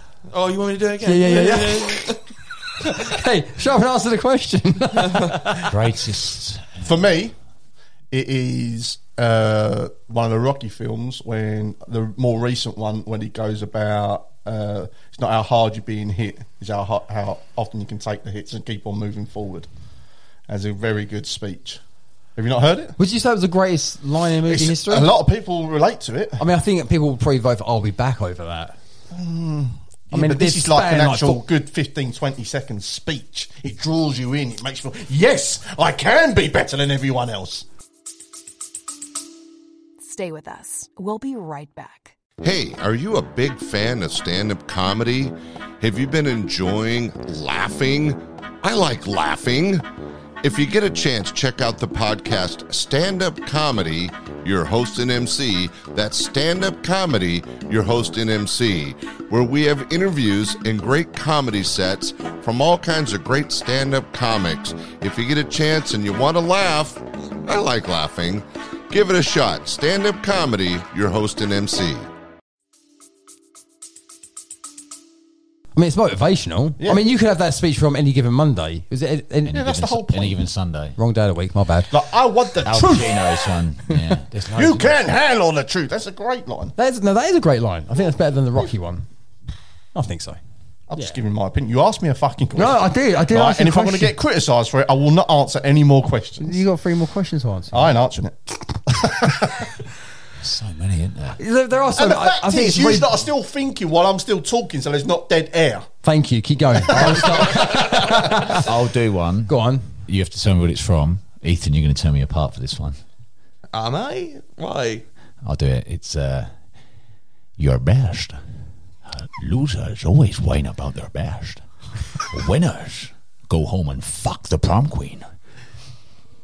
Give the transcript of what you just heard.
oh, you want me to do it again? Yeah, yeah, yeah, Hey, shut up and answer the question. Greatest. For me, it is uh, one of the Rocky films when the more recent one when it goes about uh, it's not how hard you're being hit, it's how ho- how often you can take the hits and keep on moving forward. As a very good speech. Have you not heard it? Would you say it was the greatest line in movie It's- history? A lot of people relate to it. I mean, I think people would probably vote for I'll be back over that. I mean, mean, Mm. but this it is like an span, like, actual four- good 15, 20 second speech. It draws you in. It makes you feel, yes, I can be better than everyone else. Stay with us. We'll be right back. Hey, are you a big fan of stand up comedy? Have you been enjoying laughing? I like laughing. If you get a chance, check out the podcast Stand Up Comedy, your host and MC. That's Stand Up Comedy, your host and MC, where we have interviews and great comedy sets from all kinds of great stand up comics. If you get a chance and you want to laugh, I like laughing. Give it a shot. Stand Up Comedy, your host and MC. I mean, it's motivational. Yeah. I mean, you could have that speech from any given Monday. Is it? Any, Any that's given the Su- whole point. Any given Sunday. wrong day of the week. My bad. Like, I want the Al truth. Pacino's one. Yeah. There's loads You of- can't handle the truth. That's a great line. That is, no, that is a great line. I think that's better than the Rocky one. I think so. I'm just giving my opinion. You asked me a fucking question. No, I did. I did. Right, ask you and a if I'm going to question. get criticised for it, I will not answer any more questions. you got three more questions to answer. I ain't answering it. So many, isn't there? There, there are so. And the I- fact I, think is, it's you really- lot are still thinking while I'm still talking, so there's not dead air. Thank you. Keep going. I'll start. I'll do one. Go on. You have to tell me what it's from. Ethan, you're going to tear me apart for this one. Am I? Why? I'll do it. It's uh, your best. Uh, losers always whine about their best. Winners go home and fuck the prom queen.